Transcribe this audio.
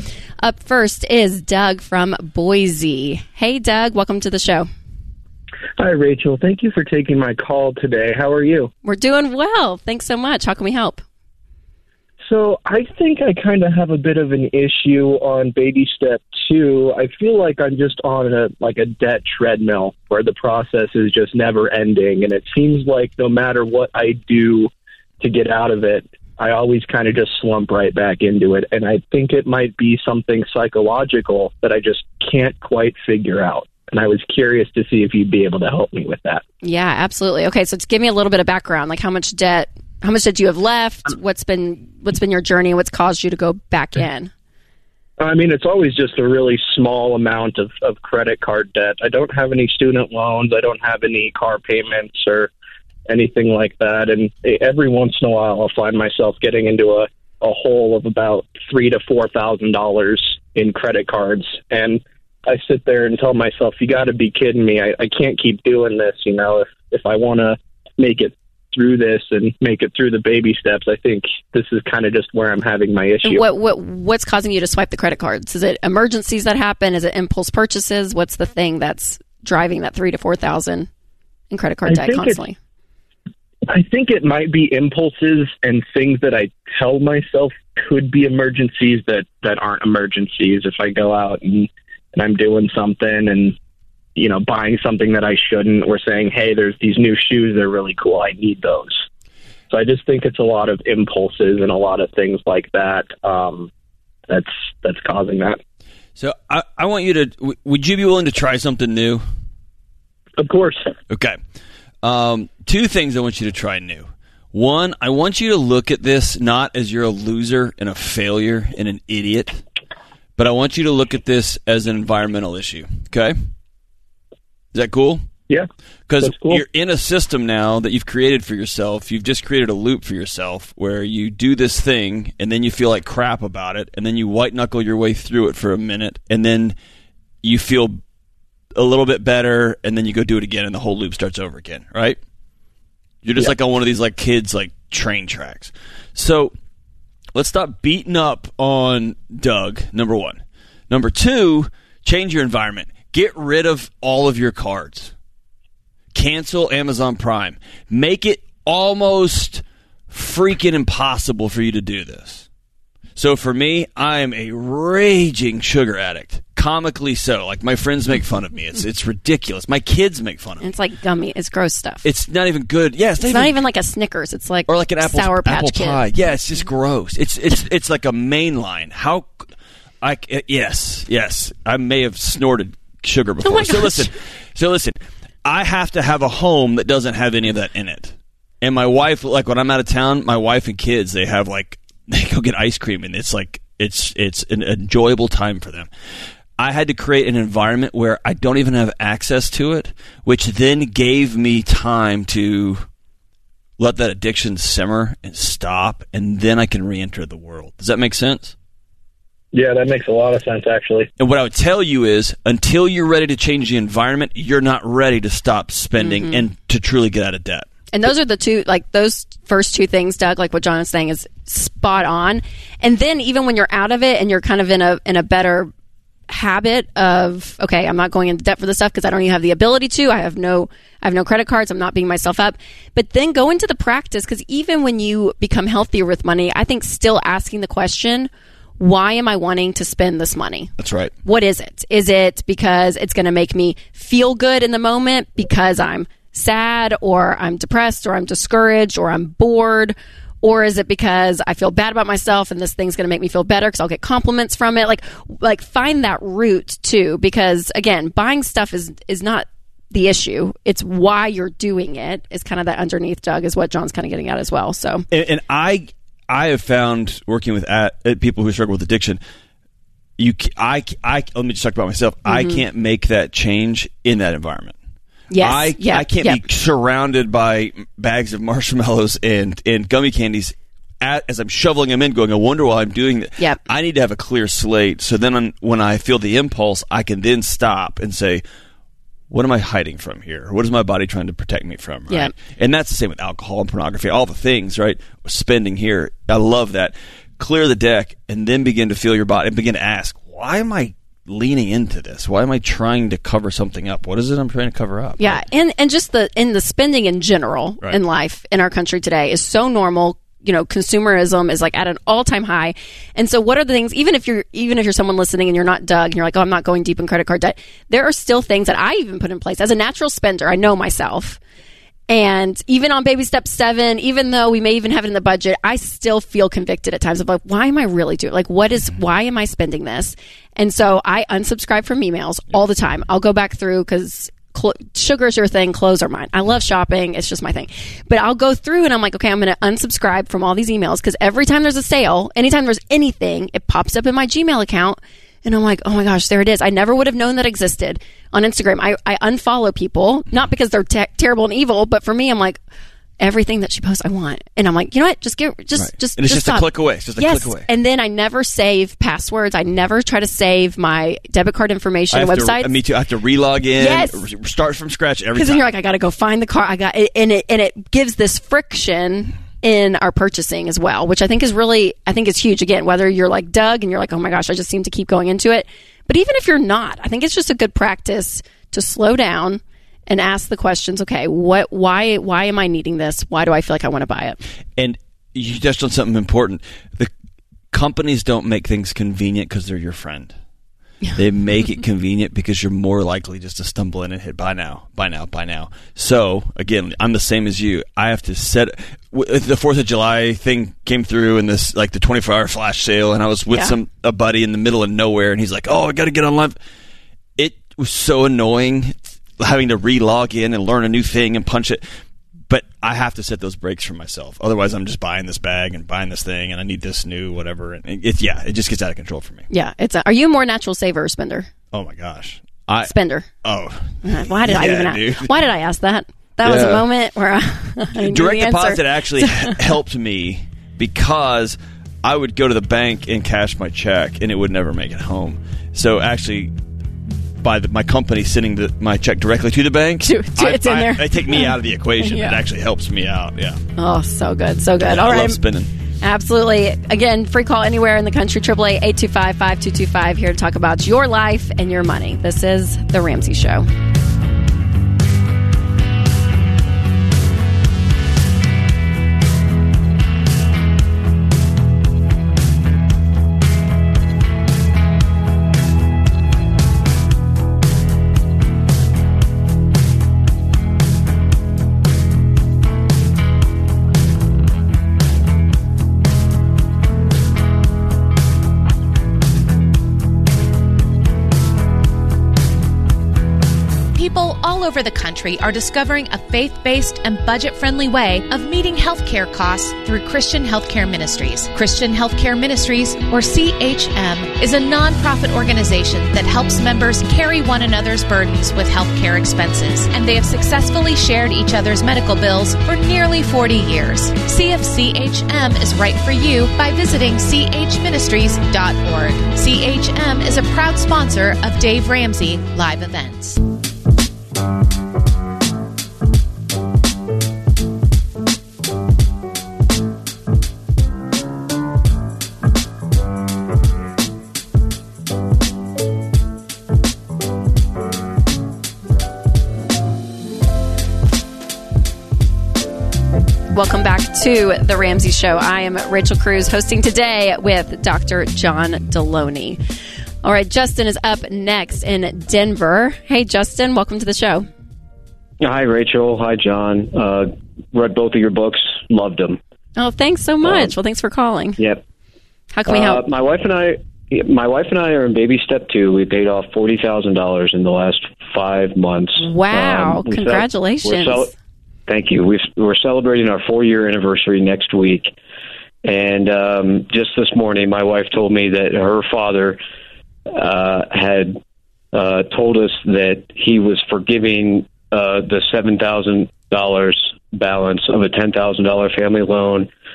Up first is Doug from Boise. Hey, Doug, welcome to the show. Hi, Rachel. Thank you for taking my call today. How are you? We're doing well. Thanks so much. How can we help? So, I think I kind of have a bit of an issue on baby step two. I feel like I'm just on a like a debt treadmill where the process is just never ending, and it seems like no matter what I do to get out of it, I always kind of just slump right back into it. And I think it might be something psychological that I just can't quite figure out. And I was curious to see if you'd be able to help me with that. Yeah, absolutely. Okay, so give me a little bit of background. Like how much debt how much debt you have left? Um, what's been what's been your journey? What's caused you to go back in? I mean, it's always just a really small amount of, of credit card debt. I don't have any student loans. I don't have any car payments or anything like that. And every once in a while, I'll find myself getting into a, a hole of about three to four thousand dollars in credit cards, and I sit there and tell myself, "You got to be kidding me! I, I can't keep doing this. You know, if if I want to make it through this and make it through the baby steps, I think this is kind of just where I'm having my issue. What what what's causing you to swipe the credit cards? Is it emergencies that happen? Is it impulse purchases? What's the thing that's driving that three to four thousand in credit card debt constantly? I think it might be impulses and things that I tell myself could be emergencies that that aren't emergencies. If I go out and and I'm doing something and you know buying something that I shouldn't, or saying, "Hey, there's these new shoes. They're really cool. I need those." So I just think it's a lot of impulses and a lot of things like that. Um, that's that's causing that. So I, I want you to. W- would you be willing to try something new? Of course. Okay. Um, two things I want you to try new. One, I want you to look at this not as you're a loser and a failure and an idiot, but I want you to look at this as an environmental issue. Okay? Is that cool? Yeah. Because cool. you're in a system now that you've created for yourself. You've just created a loop for yourself where you do this thing and then you feel like crap about it and then you white knuckle your way through it for a minute and then you feel a little bit better, and then you go do it again, and the whole loop starts over again, right? You're just like on one of these like kids like train tracks. So let's stop beating up on Doug. Number one. Number two, change your environment. Get rid of all of your cards. Cancel Amazon Prime. Make it almost freaking impossible for you to do this. So for me, I am a raging sugar addict comically so. Like my friends make fun of me. It's it's ridiculous. My kids make fun of me. It's like gummy. It's gross stuff. It's not even good. Yeah, it's, it's not, even, like a Snickers. It's like or like an apple sour patch apple kid. pie. Yeah, it's just gross. It's it's it's like a main line. How? I uh, yes yes. I may have snorted sugar oh before. Oh so listen. So listen. I have to have a home that doesn't have any of that in it. And my wife, like when I'm out of town, my wife and kids, they have like they go get ice cream, and it's like it's it's an enjoyable time for them. I had to create an environment where I don't even have access to it, which then gave me time to let that addiction simmer and stop, and then I can re enter the world. Does that make sense? Yeah, that makes a lot of sense, actually. And what I would tell you is until you're ready to change the environment, you're not ready to stop spending Mm-hmm. and to truly get out of debt. And those are the two, like those first two things, Doug. Like what John is saying is spot on. And then even when you're out of it and you're kind of in a in a better habit of okay, I'm not going into debt for this stuff because I don't even have the ability to. I have no I have no credit cards. I'm not beating myself up. But then go into the practice because even when you become healthier with money, I think still asking the question, why am I wanting to spend this money? That's right. What is it? Is it because it's going to make me feel good in the moment because I'm sad or I'm depressed or I'm discouraged or I'm bored? Or is it because I feel bad about myself and this thing's going to make me feel better because I'll get compliments from it? Like, like find that root too, because again, buying stuff is, is not the issue. It's why you're doing it is kind of that underneath Doug is what John's kind of getting at as well. So and, and I I have found working with at, at people who struggle with addiction. You, I, I let me just talk about myself. I mm-hmm. can't make that change in that environment. Yes. I, Yep. I can't Yep. be surrounded by bags of marshmallows and, and gummy candies at, as I'm shoveling them in, going, I wonder why I'm doing that. Yep. I need to have a clear slate. So then on, when I feel the impulse, I can then stop and say, what am I hiding from here? What is my body trying to protect me from? Right? Yeah. And that's the same with alcohol and pornography, all the things, right? Spending here. I love that. Clear the deck and then begin to feel your body and begin to ask, why am I leaning into this? Why am I trying to cover something up? What is it I'm trying to cover up? Yeah, and and just the in the spending in general Right. in life in our country today is so normal. You know, consumerism is like at an all time high, and so what are the things? Even if you're even if you're someone listening and you're not Doug, and you're like, oh, I'm not going deep in credit card debt. There are still things that I even put in place as a natural spender. I know myself. And even on baby step seven, even though we may even have it in the budget, I still feel convicted at times of like, why am I really doing? Like, what is? Why am I spending this? And so I unsubscribe from emails all the time. I'll go back through because cl- sugar's your thing, clothes are mine. I love shopping; it's just my thing. But I'll go through and I'm like, okay, I'm going to unsubscribe from all these emails because every time there's a sale, anytime there's anything, it pops up in my Gmail account. And I'm like, oh my gosh, there it is. I never would have known that existed on Instagram. I, I unfollow people, not because they're te- terrible and evil, but for me, I'm like, everything that she posts, I want. And I'm like, you know what? Just get, just, Right. just, And it's just a stop. click away. It's just a yes. click away. And then I never save passwords. I never try to save my debit card information I and have me too. I have to relog in. Yes. Start from scratch every because time. then you're like, I got to go find the car. I got, and it and it gives this friction in our purchasing as well, which I think is really, I think is huge. Again, whether you're like Doug and you're like, oh my gosh, I just seem to keep going into it, but even if you're not, I think it's just a good practice to slow down and ask the questions. Okay, what, why, why am I needing this? Why do I feel like I want to buy it? And you touched on something important. The companies don't make things convenient because they're your friend. They make it convenient because you're more likely just to stumble in and hit buy now, buy now, buy now. So again, I'm the same as you. I have to set w- uh, the Fourth of July thing came through and this like the 24 hour flash sale, and I was with Yeah. some a buddy in the middle of nowhere, and he's like, "Oh, I got to get online." It was so annoying having to re-log in and learn a new thing and punch it. But I have to set those breaks for myself. Otherwise, I'm just buying this bag and buying this thing, and I need this new whatever. And it's yeah, it just gets out of control for me. Yeah, it's. A, are you a more natural saver or spender? Oh my gosh, I Spender. oh Why did I Yeah, even? Ask, why did I ask that? That was a moment where I, I direct deposit actually helped me because I would go to the bank and cash my check, and it would never make it home. So actually. By the, my company sending the, my check directly to the bank, To- to- I- it's in I- there. They take me out of the equation. Yeah. It actually helps me out. Yeah, Oh, so good, so good. All I right, love spinning. absolutely. Again, free call anywhere in the country. Triple eight eight two five five two two five. Here to talk about your life and your money. This is the Ramsey Show. All over the country are discovering a faith based and budget friendly way of meeting healthcare costs through Christian Healthcare Ministries. Christian Healthcare Ministries, or CHM, is a nonprofit organization that helps members carry one another's burdens with healthcare expenses, and they have successfully shared each other's medical bills for nearly 40 years. See if CHM is right for you by visiting chministries.org. CHM is a proud sponsor of Dave Ramsey live events. To the Ramsey Show. I am Rachel Cruze hosting today with Dr. John Delony. All right, Justin is up next in Denver. Hey, Justin, welcome to the show. Hi, Rachel. Hi, John. Uh, read both of your books. Loved them. Oh, thanks so much. well, thanks for calling. Yep. How can we Uh, help? my wife and I, my wife and I are in baby step two. We paid off forty thousand dollars in the last five months. Wow, Um, we congratulations. Thank you. We've, we're celebrating our four-year anniversary next week, and um, just this morning, my wife told me that her father uh, had uh, told us that he was forgiving uh, the seven thousand dollars balance of a ten thousand dollar family loan